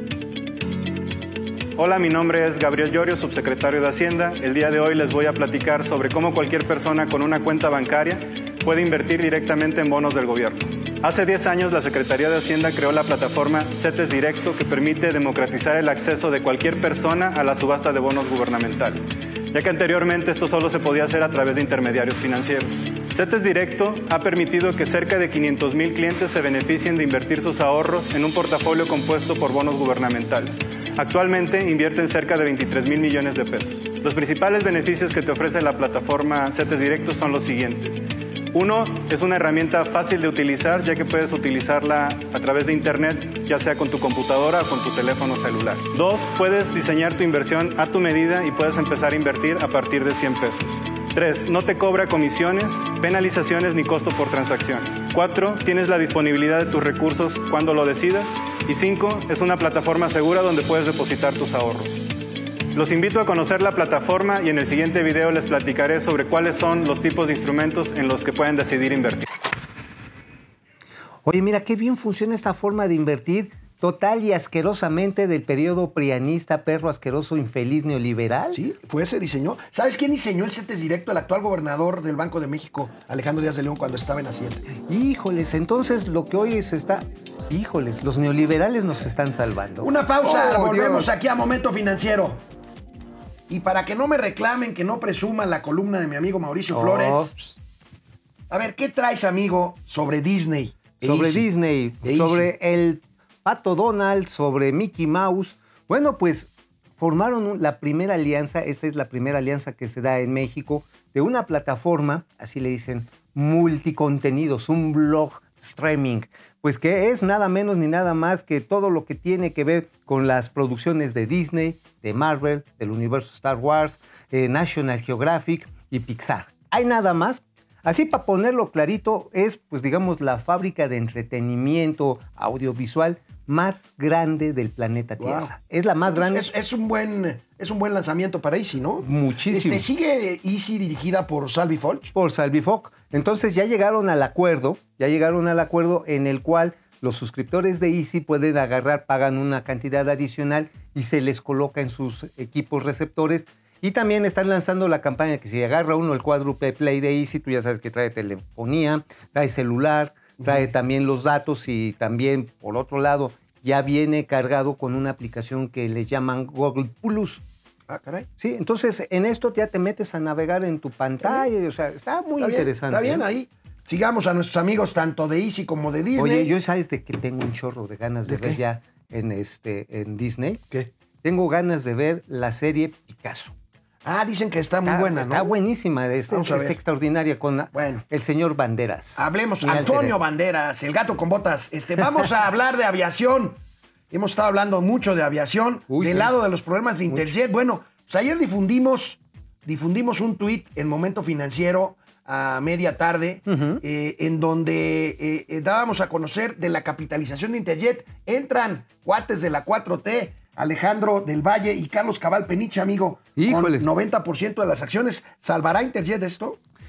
Hola, mi nombre es Gabriel Llorio, subsecretario de Hacienda. El día de hoy les voy a platicar sobre cómo cualquier persona con una cuenta bancaria puede invertir directamente en bonos del gobierno. Hace 10 años la Secretaría de Hacienda creó la plataforma CETES Directo que permite democratizar el acceso de cualquier persona a la subasta de bonos gubernamentales. ya que anteriormente esto solo se podía hacer a través de intermediarios financieros. CETES Directo ha permitido que cerca de 500 mil clientes se beneficien de invertir sus ahorros en un portafolio compuesto por bonos gubernamentales. Actualmente invierten cerca de 23 mil millones de pesos. Los principales beneficios que te ofrece la plataforma CETES Directo son los siguientes. Uno, es una herramienta fácil de utilizar ya que puedes utilizarla a través de Internet, ya sea con tu computadora o con tu teléfono celular. Dos, puedes diseñar tu inversión a tu medida y puedes empezar a invertir a partir de 100 pesos. 3. No te cobra comisiones, penalizaciones ni costo por transacciones. 4. Tienes la disponibilidad de tus recursos cuando lo decidas. Y 5. Es una plataforma segura donde puedes depositar tus ahorros. Los invito a conocer la plataforma y en el siguiente video les platicaré sobre cuáles son los tipos de instrumentos en los que pueden decidir invertir. Oye, mira, qué bien funciona esta forma de invertir total y asquerosamente del periodo prianista, perro asqueroso, infeliz, neoliberal. Sí, fue ese diseñó. ¿Sabes quién diseñó el CETES Directo? El actual gobernador del Banco de México, Alejandro Díaz de León, cuando estaba en Hacienda. Híjoles, entonces lo que hoy se está... Híjoles, los neoliberales nos están salvando. Una pausa, Oh, volvemos Dios. aquí a Momento Financiero. Y para que no me reclamen, que no presuman la columna de mi amigo Mauricio Oh, Flores. A ver, ¿qué traes, amigo, sobre Disney? e sobre Easy? Disney, E Easy. sobre el Pato Donald, sobre Mickey Mouse. Bueno, pues formaron la primera alianza, esta es la primera alianza que se da en México, de una plataforma, así le dicen, multicontenidos, un blog streaming, pues que es nada menos ni nada más que todo lo que tiene que ver con las producciones de Disney, de Marvel, del universo Star Wars, eh, National Geographic y Pixar. Hay nada más, Así para ponerlo clarito, es pues digamos la fábrica de entretenimiento audiovisual más grande del planeta Wow. Tierra. Es la más grande. Es, es un buen, es un buen lanzamiento para Easy, ¿no? Muchísimo. Este, sigue Easy dirigida por Salvi Folch. por Salvifoc. Entonces ya llegaron al acuerdo, ya llegaron al acuerdo en el cual los suscriptores de Easy pueden agarrar, pagan una cantidad adicional y se les coloca en sus equipos receptores. Y también están lanzando la campaña que si agarra uno el cuádruple play de Easy, tú ya sabes que trae telefonía, trae celular, trae también los datos y también, por otro lado, ya viene cargado con una aplicación que les llaman Google Plus. Ah, caray. Sí, entonces en esto ya te metes a navegar en tu pantalla, o sea, está muy Está bien, interesante. Está bien ¿eh? ahí. Sigamos a nuestros amigos tanto de Easy como de Disney. Oye, yo sabes de que tengo un chorro de ganas de, ¿De ver qué? ya en este en Disney. ¿Qué? Tengo ganas de ver la serie Picasso. Ah, dicen que está, muy Está- buena, Está ¿no? buenísima, es, es- está extraordinaria con Bueno. el señor Banderas. Hablemos, Antonio. Banderas, el gato con botas. Este, vamos a hablar de aviación. Hemos estado hablando mucho de aviación. Uy, del sí. lado de los problemas de Interjet. Bueno, pues ayer difundimos, difundimos un tuit en Momento Financiero a media tarde, eh, en donde eh, eh, dábamos a conocer de la capitalización de Interjet. Entran cuates de la 4T, Alejandro del Valle y Carlos Cabal Peniche, amigo. Híjoles. Con 90% de las acciones. ¿Salvará Interjet esto?